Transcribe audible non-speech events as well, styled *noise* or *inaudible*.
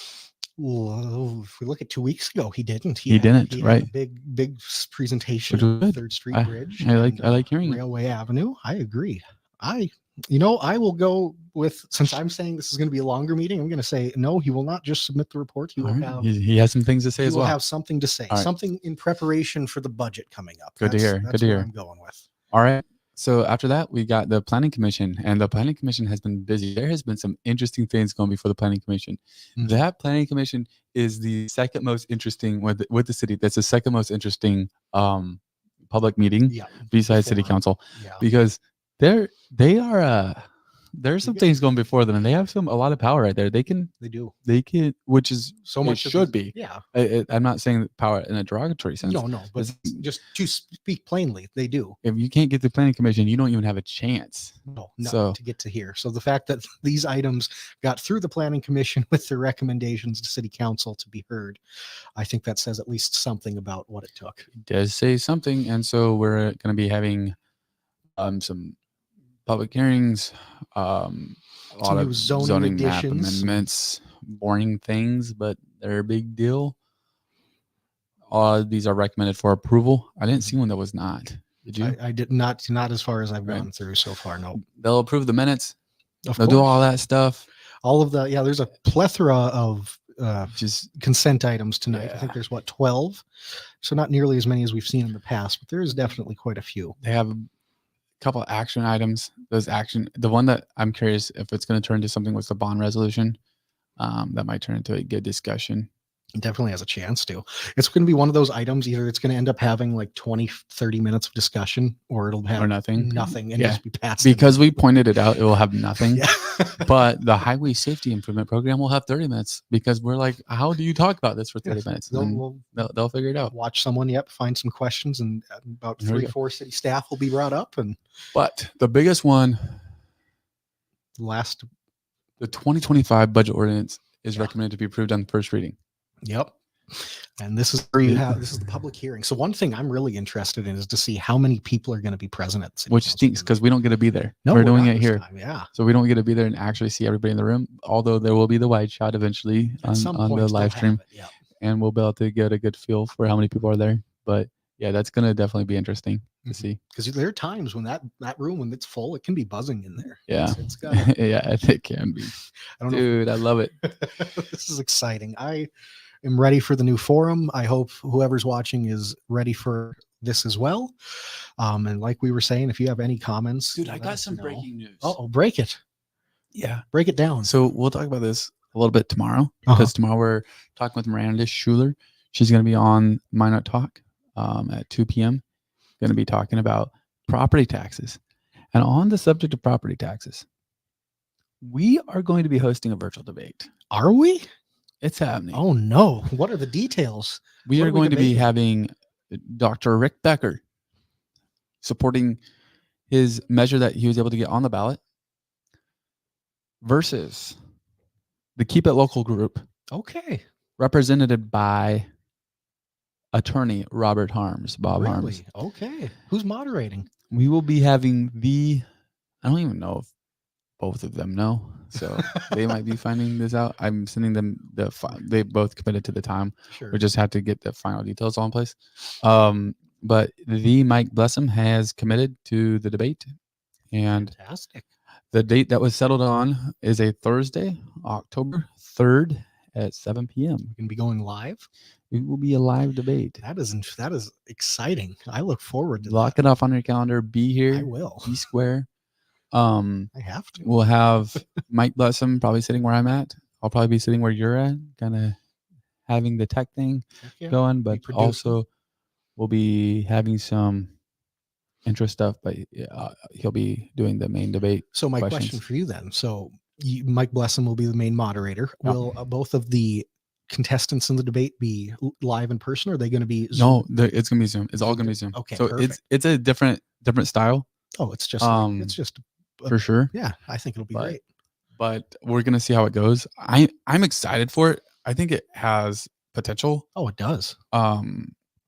Well, if we look at two weeks ago, he didn't. He had a- didn't, he had a right. Big, big s- presentation. Which was of the good. Third Street I- Bridge. I like- and, I like uh, hearing it. Railway Avenue. I agree. I, you know, I will go with since I'm saying this is going to be a longer meeting. I'm going to say no. He will not just submit the report. He All will right. have. He, he has some things to say he as will well. have something to say, All right. something in preparation for the budget coming up. Good to That's- hear, good that's to what hear. I'm going with. All right. So after that, we got the planning commission, and the planning commission has been busy. There has been some interesting things going before the planning commission. Mhm. That planning commission is the second most interesting with the, with the city. That's the second most interesting um public meeting Yeah. besides city forum. council Yeah. because they're they are uh there are some get- things going before them, and they have some a lot of power right there. They can They do they can which is so It much. of should the- be. Yeah. I, I- I'm not saying power in a derogatory sense. No, no. But It's- just to speak plainly, they do. If you can't get the planning commission, you don't even have a chance. No, no, So- to get to here. So the fact that *laughs* these items got through the planning commission *laughs* with their recommendations to city council to be heard, I think that says at least something about what it took. does say something, and so we're going to be having um some public hearings, um, a lot Some of new zoning, zoning map additions. amendments, boring things, but they're a big deal. All these are recommended for approval. I didn't see one that was not. Did you? Mm-hmm. I, I did not, not as far as I've Right. gone through so far. No, They'll approve the minutes. of They'll course, do all that stuff. all of the yeah. There's a plethora of uh, Just consent items tonight. I Yeah. think there's what twelve, so not nearly as many as we've seen in the past, but there is definitely quite a few. they have a couple of action items. Those action, the one that I'm curious if it's going to turn into something was the bond resolution. Um, that might turn into a good discussion. It definitely has a chance to. It's going to be one of those items. Either it's going to end up having like 20, 30 minutes of discussion, or it'll have or nothing. nothing and Yeah. just be passed in. Because we pointed it out, it will have nothing. *laughs* yeah. But the highway safety improvement program will have 30 minutes because we're like, how do you talk about this for 30 Yes, minutes? And they'll, then we'll they'll, they'll figure it out. watch someone yep find some questions and uh, about There we three go. four city staff will be brought up and But the biggest one, last the 2025 budget ordinance is Yeah. recommended to be approved on first reading. yep and this is where you Yeah. have this is the public hearing so one thing i'm really interested in is to see how many people are going to be present at the city Which council stinks meeting. because we don't get to be there. No, we're, doing not it this here. time, yeah So we don't get to be there and actually see everybody in the room, although there will be the wide shot eventually At on, some on point the they'll live have stream it, yeah. and we'll be able to get a good feel for how many people are there. But yeah, that's going to definitely be interesting to Mhm. see. *laughs* because there are times when that that room when it's full it can be buzzing in there Yeah. It's- *laughs* it's got i yeah, it can be. don't know if Dude, I love it. *laughs* this is exciting. I am ready for the new forum. I hope whoever's watching is ready for this as well. Um, and like we were saying, if you have any comments, news. Oh, break it, yeah. break it down. So we'll talk about this a little bit tomorrow Uh-huh. because tomorrow we're talking with Miranda Schuler. She's going to be on My Not Talk um, at 2 p.m. Going to be talking about property taxes. And on the subject of property taxes, we are going to be hosting a virtual debate. Are we? It's happening. Oh no! What are the details? we what are are we going to be debating? having Dr. Rick Becker supporting his measure that he was able to get on the ballot versus the Keep It Local group Okay, represented by attorney Robert Harms, Bob Harms. really? Okay, who's moderating? We will be having the, I don't even know if both of them know. *laughs* So they might be finding this out. I'm sending them the, fi- they both committed to the time. sure. We just have to get the final details all in place. Um, but the Mike Blessum has committed to the debate, and fantastic. the date that was settled on is a Thursday, October third at seven p.m. We can be going live. It will be a live debate. That is isn't. that is exciting. I look forward to Lock it off on your calendar. Be that. I here. will. Be square. Um, I have to. we'll *laughs* have Mike Blessum probably sitting where I'm at. I'll probably be sitting where you're at, kind of having the tech thing. Heck yeah. going, but producing. also we'll be having some intro stuff. But yeah, uh, he'll be doing the main debate. So my question questions. for you then. So you, Mike Blessing will be the main moderator. Yeah. Will uh, both of the contestants in the debate be l- live in person? Or are they going to be? Zoom? No, the, it's gonna be Zoom. It's all gonna be Zoom. Okay, so it's it's a different different style Oh, it's just. um, it's just. for sure. Yeah, I think it'll be but- great. But we're gonna see how it goes. I I'm excited for it. I think it has potential. Oh, it does. Um,